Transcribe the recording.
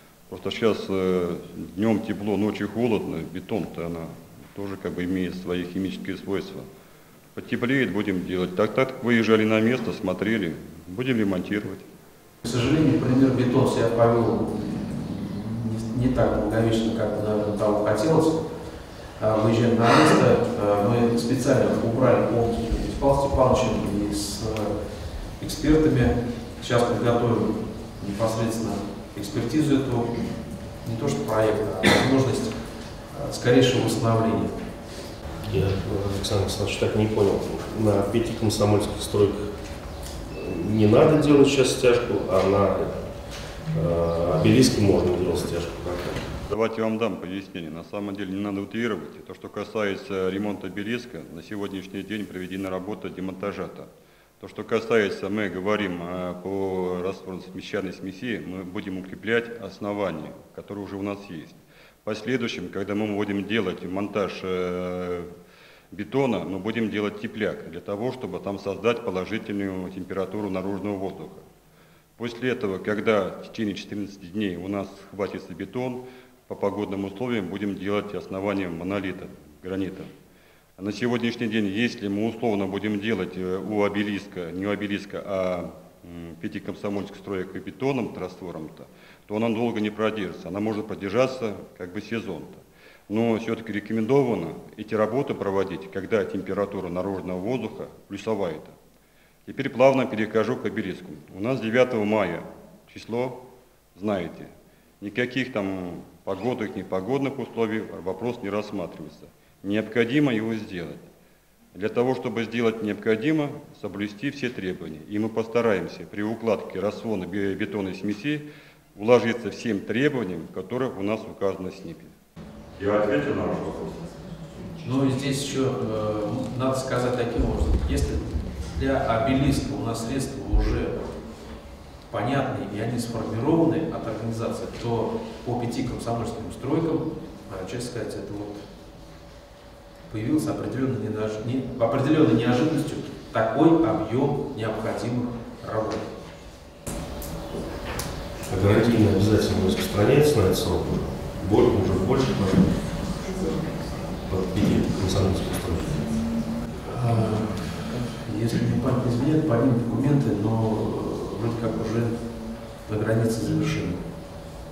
Просто сейчас э, днем тепло, ночью холодно, бетон-то она тоже как бы имеет свои химические свойства. Потеплеет, будем делать. Так, так выезжали на место, смотрели, будем ремонтировать. К сожалению, пример бетон себя повел не, так долговечно, как, наверное, того хотелось. А, Выезжая на место, а, мы специально убрали полностью с Павлом Степановичем и с э, экспертами. Сейчас подготовим непосредственно экспертизу этого, не то что проекта, а возможность скорейшего восстановления. Я, Александр Александрович, так не понял. На пяти комсомольских стройках не надо делать сейчас стяжку, а на э, обелиске можно делать стяжку. Давайте вам дам пояснение. На самом деле не надо утриировать. И То, что касается ремонта обелиска, на сегодняшний день проведена работа демонтажа-то. То, что касается, мы говорим э, по раствору смещенной смеси, мы будем укреплять основание, которое уже у нас есть. В последующем, когда мы будем делать монтаж э, бетона, мы будем делать тепляк, для того, чтобы там создать положительную температуру наружного воздуха. После этого, когда в течение 14 дней у нас хватится бетон, по погодным условиям будем делать основание монолита, гранита. А на сегодняшний день, если мы условно будем делать э, у обелиска, не у обелиска, а пяти комсомольских строек и бетоном, раствором-то, то она долго не продержится. Она может продержаться как бы сезон-то. Но все-таки рекомендовано эти работы проводить, когда температура наружного воздуха плюсовая-то. Теперь плавно перехожу к обелиску. У нас 9 мая число, знаете, никаких там погодных, непогодных условий вопрос не рассматривается. Необходимо его сделать. Для того, чтобы сделать необходимо, соблюсти все требования. И мы постараемся при укладке раствора бе- бетонной смеси уложиться всем требованиям, которые у нас указано в СНИПе. Я ответил на ваш вопрос? И здесь еще э, надо сказать таким образом, если для обелиска у нас средства уже понятны и они сформированы от организации, то по пяти комсомольским стройкам, э, честно сказать, это вот появился определенной, неожи- не- определенной неожиданностью такой объем необходимых работ. А гарантийно обязательно распространяется на этот срок уже? Более, уже больше прошло? По пяти комсомольских стройках. А, Если не память не изменяет, по ним документы, но э, вроде как уже на границе завершены.